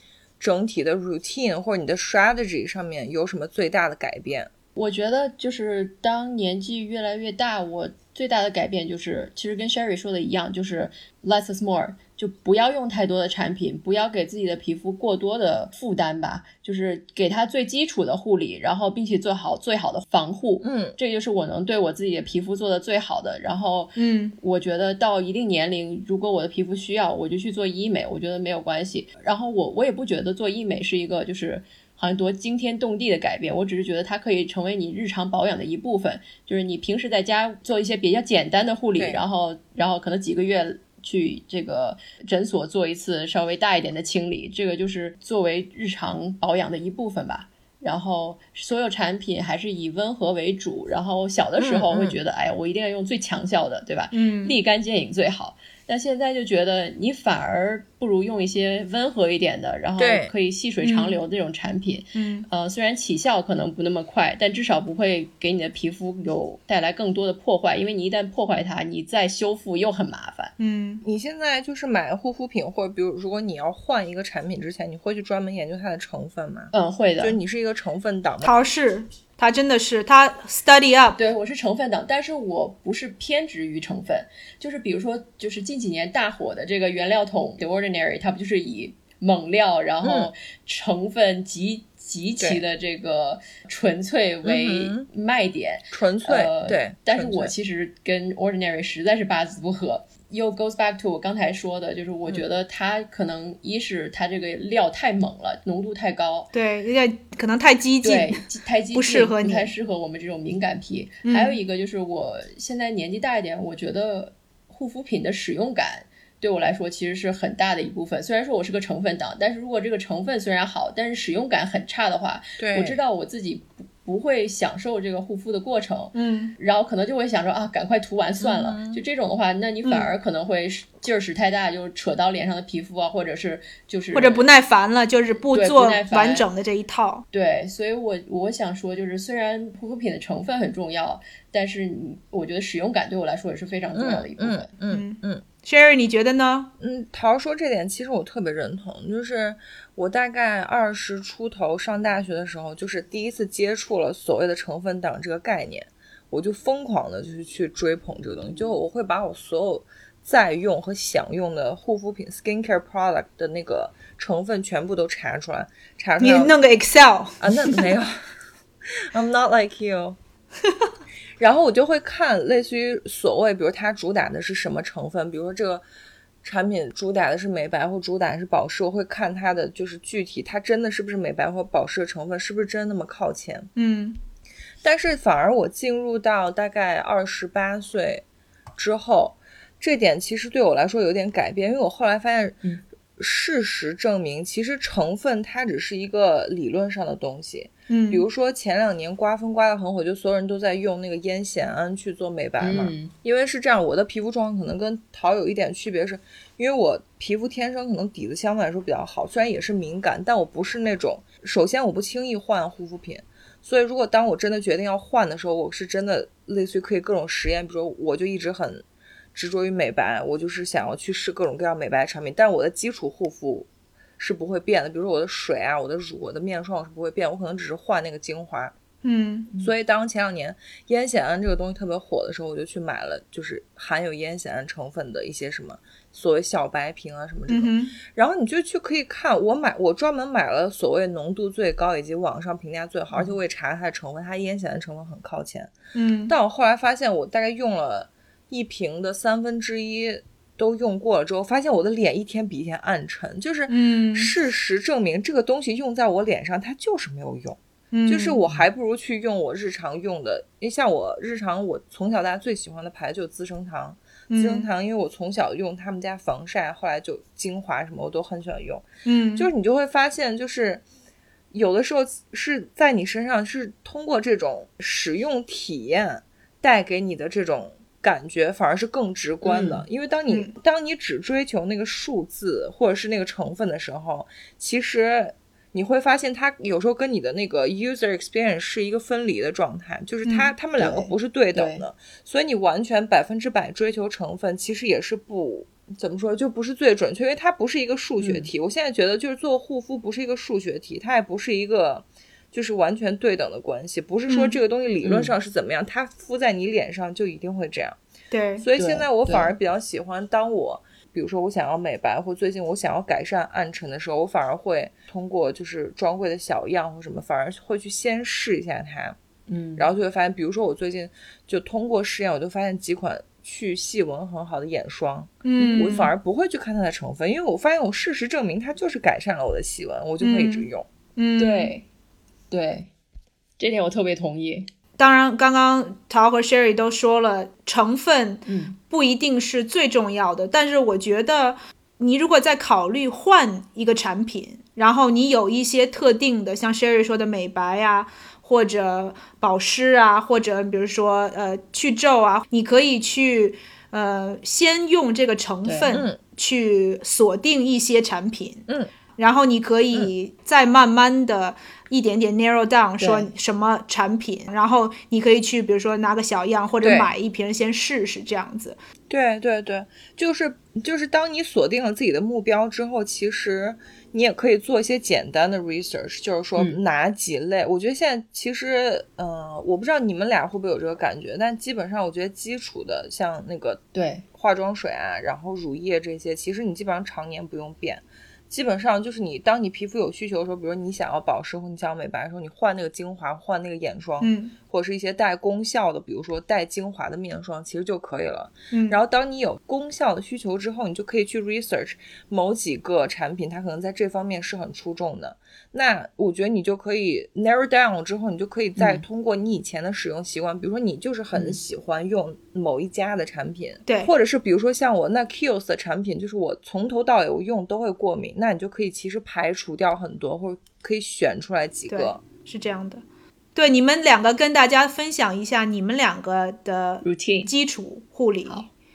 整体的 routine 或者你的 strategy 上面有什么最大的改变？我觉得就是当年纪越来越大，我最大的改变就是，其实跟 Sherry 说的一样，就是 less is more，就不要用太多的产品，不要给自己的皮肤过多的负担吧，就是给它最基础的护理，然后并且做好最好的防护。嗯，这就是我能对我自己的皮肤做的最好的。然后，嗯，我觉得到一定年龄，如果我的皮肤需要，我就去做医美，我觉得没有关系。然后我我也不觉得做医美是一个就是好像多惊天动地的改变，我只是觉得它可以成为你日常保养的一部分，就是你平时在家做一些比较简单的护理，对然后然后可能几个月。去这个诊所做一次稍微大一点的清理，这个就是作为日常保养的一部分吧。然后所有产品还是以温和为主。然后小的时候嗯嗯会觉得，哎呀，我一定要用最强效的，对吧？嗯立竿见影最好。但现在就觉得你反而不如用一些温和一点的，然后对可以细水长流的这种产品。嗯，呃，虽然起效可能不那么快，但至少不会给你的皮肤有带来更多的破坏，因为你一旦破坏它，你再修复又很麻烦。嗯，你现在就是买护肤品，或者比如如果你要换一个产品之前，你会去专门研究它的成分吗？嗯，会就是的。你是一个成分党吗？桃是，他真的是他 study up，对，我是成分党，但是我不是偏执于成分，就是比如说，就是近几年大火的这个原料桶 The Ordinary，它不就是以猛料，然后成分极极其嗯对的这个纯粹为嗯卖点，纯粹、呃、对，但是纯粹我其实跟 Ordinary 实在是八字不合。又 goes back to 我刚才说的，就是嗯我觉得它可能一是它这个料太猛了，浓度太高，对，有点可能太激进，对，激太激进，不适合你不太适合我们这种敏感皮。嗯还有一个就是我现在年纪大一点，我觉得护肤品的使用感。对我来说，其实是很大的一部分。虽然说我是个成分党，但是如果这个成分虽然好，但是使用感很差的话，对我知道我自己不不会享受这个护肤的过程。嗯，然后可能就会想说啊，赶快涂完算了。就这种的话，那你嗯反而可能会使劲儿使太大，就扯到脸上的皮肤啊，或者是就是或者不耐烦了，就是不对做不耐烦完整的这一套。对。所以我我想说，就是虽然护肤品的成分很重要，但是你我觉得使用感对我来说也是非常重要的一部分。嗯嗯嗯嗯，Sherry 你觉得呢？嗯，桃儿说这点其实我特别认同，就是我大概二十出头上大学的时候，就是第一次接触了所谓的成分党这个概念，我就疯狂的就是去追捧这个东西，就我会把我所有在用和想用的护肤品 skincare product 的那个成分全部都查出来，查出你来弄个 Excel，啊，那没有，I'm not like you 。 然后我就会看类似于所谓，比如它主打的是什么成分，比如说这个产品主打的是美白或主打的是保湿，我会看它的就是具体它真的是不是美白或保湿的成分，是不是真的那么靠前。嗯但是反而我进入到大概二十八岁之后，这点其实对我来说有点改变，因为我后来发现，事实证明，其实成分它只是一个理论上的东西。嗯，比如说前两年刮风刮得很火，就所有人都在用那个烟酰胺去做美白嘛。嗯因为是这样，我的皮肤状况可能跟桃有一点区别是，因为我皮肤天生可能底子相对来说比较好，虽然也是敏感，但我不是那种首先我不轻易换护肤品，所以如果当我真的决定要换的时候，我是真的类似于可以各种实验，比如说我就一直很执着于美白，我就是想要去试各种各样美白产品，但我的基础护肤是不会变的，比如说我的水啊、我的乳、我的面霜是不会变，我可能只是换那个精华。嗯所以当前两年烟酰胺这个东西特别火的时候，我就去买了，就是含有烟酰胺成分的一些什么所谓小白瓶啊什么这嗯种。哼然后你就去可以看，我买我专门买了所谓浓度最高以及网上评价最好，而且我也查了它的成分，它烟酰胺成分很靠前。嗯但我后来发现，我大概用了一瓶的三分之一都用过了之后，发现我的脸一天比一天暗沉，就是嗯事实证明这个东西用在我脸上它就是没有用。嗯，就是我还不如去用我日常用的，因为像我日常我从小到大最喜欢的牌就是资生堂，资生堂因为我从小用他们家防晒，后来就精华什么我都很喜欢用，嗯，嗯就是你就会发现就是。有的时候是在你身上是通过这种使用体验带给你的这种感觉，反而是更直观的。因为当你、嗯当你只追求那个数字或者是那个成分的时候，其实你会发现它有时候跟你的那个 user experience 是一个分离的状态，就是嗯它、它们两个对不是对等的，所以你完全百分之百追求成分，其实也是不。怎么说就不是最准确，因为它不是一个数学题。我现在觉得就是做护肤不是一个数学题，它也不是一个就是完全对等的关系，不是说嗯这个东西理论上是怎么样，它敷在你脸上就一定会这样。对，所以对现在我对反而比较喜欢，当我比如说我想要美白，或最近我想要改善暗沉的时候，我反而会通过就是专柜的小样或什么，反而会去先试一下它，嗯，然后就会发现，比如说我最近就通过试验，我就发现几款去细纹很好的眼霜，嗯，我反而不会去看它的成分，因为我发现我事实证明它就是改善了我的细纹，我就会一直嗯用。嗯，对对，这点我特别同意。当然，刚刚陶和 Sherry 都说了，成分嗯不一定是最重要的，但是我觉得你如果在考虑换一个产品，然后你有一些特定的，像 Sherry 说的美白呀、或者保湿啊，或者比如说呃去皱啊，你可以去呃先用这个成对分嗯去锁定一些产品，嗯，然后你可以再慢慢的一点点 narrow down，对说什么产品，然后你可以去比如说拿个小样或者对买一瓶先试试这样子，对对对，就是就是，当你锁定了自己的目标之后，其实你也可以做一些简单的 research，就是说嗯哪几类。我觉得现在其实，呃，我不知道你们俩会不会有这个感觉，但基本上我觉得基础的像那个对，化妆水啊，然后乳液这些，其实你基本上常年不用变。基本上就是你，当你皮肤有需求的时候，比如你想要保湿或你想要美白的时候，你换那个精华，换那个眼霜，嗯或者是一些带功效的，比如说带精华的面霜，其实就可以了。嗯，然后后当你有功效的需求之后，你就可以去 research 某几个产品，它可能在这方面是很出众的。那我觉得你就可以 narrow down 之后，你就可以再嗯通过你以前的使用习惯，比如说你就是很嗯喜欢用某一家的产品，对或者是比如说像我那 Kiehl's 的产品，就是我从头到尾我用都会过敏，那你就可以其实排除掉很多，或者可以选出来几对个。是这样的，对你们两个跟大家分享一下你们两个的 routine 基础护理，